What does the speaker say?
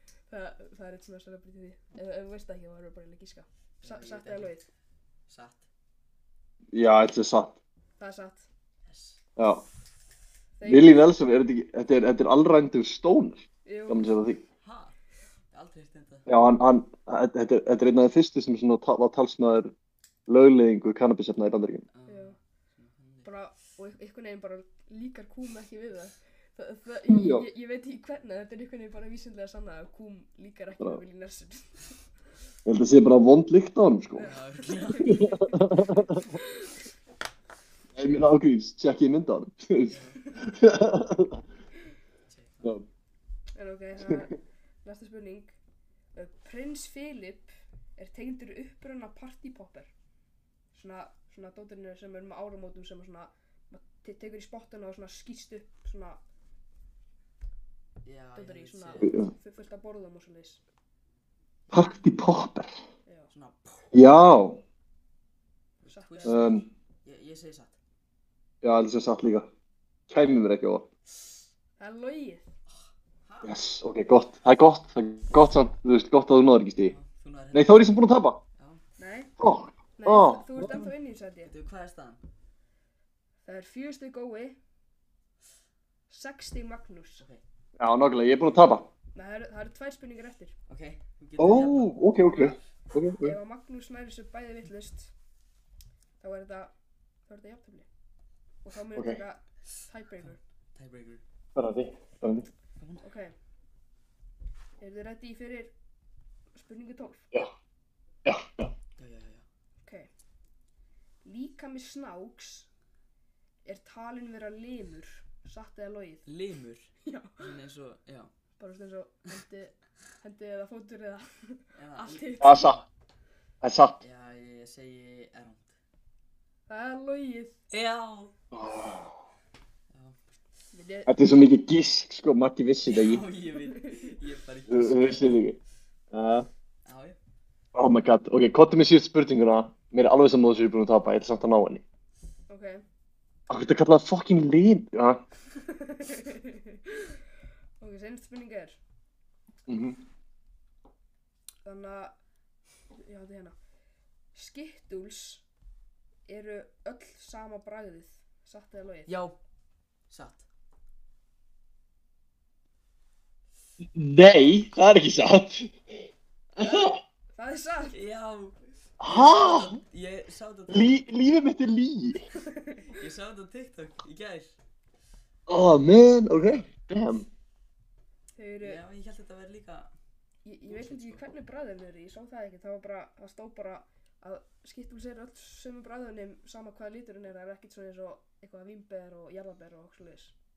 Það, það er eitt sem er celebrity því. Ef, ef þú veist það ekki þá verður það bara eiginlega að gíska. Sa, Ég veit satt ekki. eða logið? Satt. Já, þetta er satt, Það er satt. Yes. já. Þeir- Willi Nelson, er þetta ekki, þetta er, þetta er allrændur stónur, Jú. gaman að segja það því. Ha? Ég hef aldrei hérst þetta. Já, hann, hann, þetta þetta er, þetta er einn af þeim fyrstu sem svona ta- var talsmaður lögleðingu kannabisefna í bandaríkjum. Já. Ah, svona þannig. bara, og ein- einhvern veginn bara líkar kúm ekki við það. Það, það, Já. ég, ég veit ekki hvernig, þetta er einhvern veginn bara vísindlega sannað að kúm líkar ekki Já. við Willie Nelson. Ég held að sé bara vond lykt á hann, sko. Já, örugglega. Ég meina ágríms, tjekk ég mynd á hann. Shit. Já, En ok, það er næsta spurning. Uh, Prins Philip er tengdur uppruna partypopper. Svona, svona dóturinu sem er með áramótum sem er svona, maður te- tekur í spottuna og svona skýst upp svona, Já, ég dótur í held svona, sé- fu- fullt af borðum og svona þess. Party Popper. Já, Svona pff, Já, satt twist. eða- um, Ég, ég segi satt. já, þetta sé satt líka. Kæmi mér ekki á það. það er logið. Yes, ok, gott. Það er gott, það er gott samt, þú veist, gott að þú náður ekki Já, stíði. Þú náður Nei, þá er ég sem búinn að tapa. Já. Nei, Ó, nei, Ó. þú ert ennþá inn í þessu held ég. Veitu, hvað er staðan? Það er fjögur stygg gói, 6 stíg Magnús. Ok, Já, nokkulega, ég er búin að tapa. Nei, það eru, það eru tvær spurningar eftir. ok, hérna. við Ó, getum jafnað. ok, ok. Ok, ok. Ef að Magnús næri þessu bæði vittlust, þá er þetta, þá er þetta jafntöfli. Og þá munum Ok. við taka tiebreaker. Tiebreaker. Spennandi, spennandi. Ok. Eru þið ready fyrir spurningu 12? Já, já. Já, já, já, já. Ok. Líkami snáks er talin vera limur, satt eða logið. Limur. Já. Svona eins og, já. Bara svona eins og hendi, hendi eða fótur eða Eða, allt hitt. Það er satt. Það er satt. Já, ég segi errand. Það er logið. Já. Við erum Þetta er svo mikið gísk, sko, Maggi vissi þetta Já, ekki. ég veit, ég er bara Þú þú ekki. vissi þetta ekki. Uh, Já, já. oh my god, ok, kottum við síðust spurninguna. Mér er alveg saman þessu ég er búin að tapa, ég ætla samt að ná henni. Ok. Akkur þetta kallaði fucking lim. Já, ok, senst spurning er, mhm. þannig að, já þetta er hérna. Skittuls eru öll sama bragðið, satt eða logið. Já. Satt. Nei, það er ekki satt. Það er satt. Já. Hæ? Ég sá þetta Lí, lífið mitt er lí. Ég sá þetta á TikTok í gær. Oh man, ok, damn. Þau eru, Já, ég held þetta verði líka... ég, ég veit ekki hvernig bræðin eru, ég sá það ekki, það var bara, það stó bara að skiptum sér öll sömu bræðunum sama hvaða líturinn er, það er ekkert svona eins og eitthvað vínber og jarðaber og okkur leis.